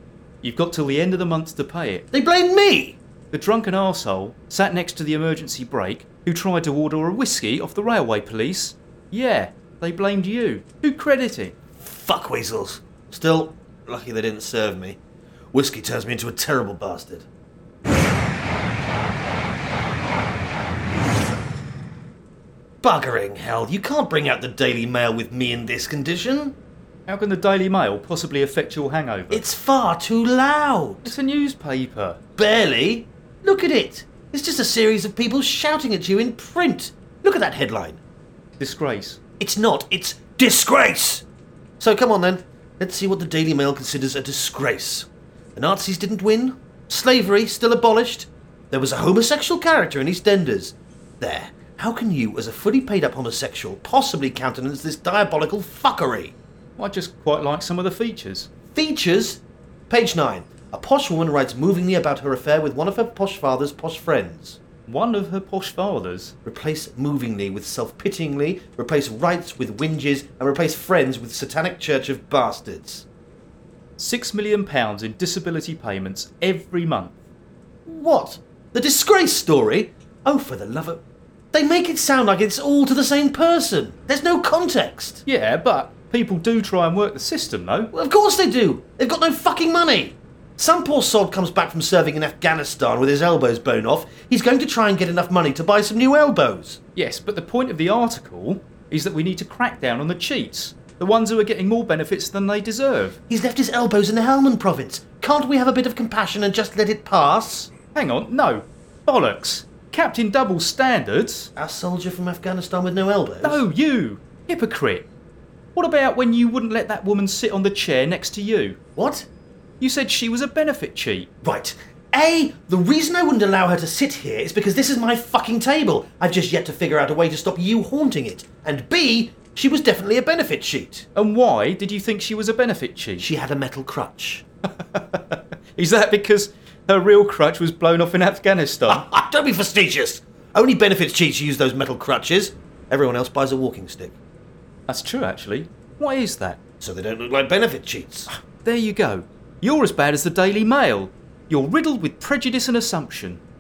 You've got till the end of the month to pay it. They blame me! The drunken arsehole sat next to the emergency brake who tried to order a whiskey off the railway police. Yeah, they blamed you. Who crediting? Fuck weasels. Still, lucky they didn't serve me. Whiskey turns me into a terrible bastard. Buggering hell, you can't bring out the Daily Mail with me in this condition. How can the Daily Mail possibly affect your hangover? It's far too loud. It's a newspaper. Barely. Look at it. It's just a series of people shouting at you in print. Look at that headline. Disgrace. It's not, it's disgrace! So come on then, let's see what the Daily Mail considers a disgrace. The Nazis didn't win, slavery still abolished, there was a homosexual character in EastEnders. There, how can you, as a fully paid up homosexual, possibly countenance this diabolical fuckery? I just quite like some of the features. Features? Page 9. A posh woman writes movingly about her affair with one of her posh father's posh friends. One of her posh fathers. Replace movingly with self pityingly, replace rights with whinges, and replace friends with satanic church of bastards. Six million pounds in disability payments every month. What? The disgrace story? Oh, for the love of. They make it sound like it's all to the same person. There's no context. Yeah, but people do try and work the system though. Well, of course they do. They've got no fucking money. Some poor sod comes back from serving in Afghanistan with his elbows bone off. He's going to try and get enough money to buy some new elbows. Yes, but the point of the article is that we need to crack down on the cheats. The ones who are getting more benefits than they deserve. He's left his elbows in the Helmand province. Can't we have a bit of compassion and just let it pass? Hang on, no. Bollocks. Captain Double Standards? Our soldier from Afghanistan with no elbows? No, you. Hypocrite. What about when you wouldn't let that woman sit on the chair next to you? What? You said she was a benefit cheat. Right. A, the reason I wouldn't allow her to sit here is because this is my fucking table. I've just yet to figure out a way to stop you haunting it. And B, she was definitely a benefit sheet. And why did you think she was a benefit cheat? She had a metal crutch. Is that because her real crutch was blown off in Afghanistan? Ah, don't be fastidious. Only benefits cheats use those metal crutches. Everyone else buys a walking stick. That's true, actually. Why is that? so they don't look like benefit cheats. There you go. You're as bad as the Daily Mail. You're riddled with prejudice and assumption.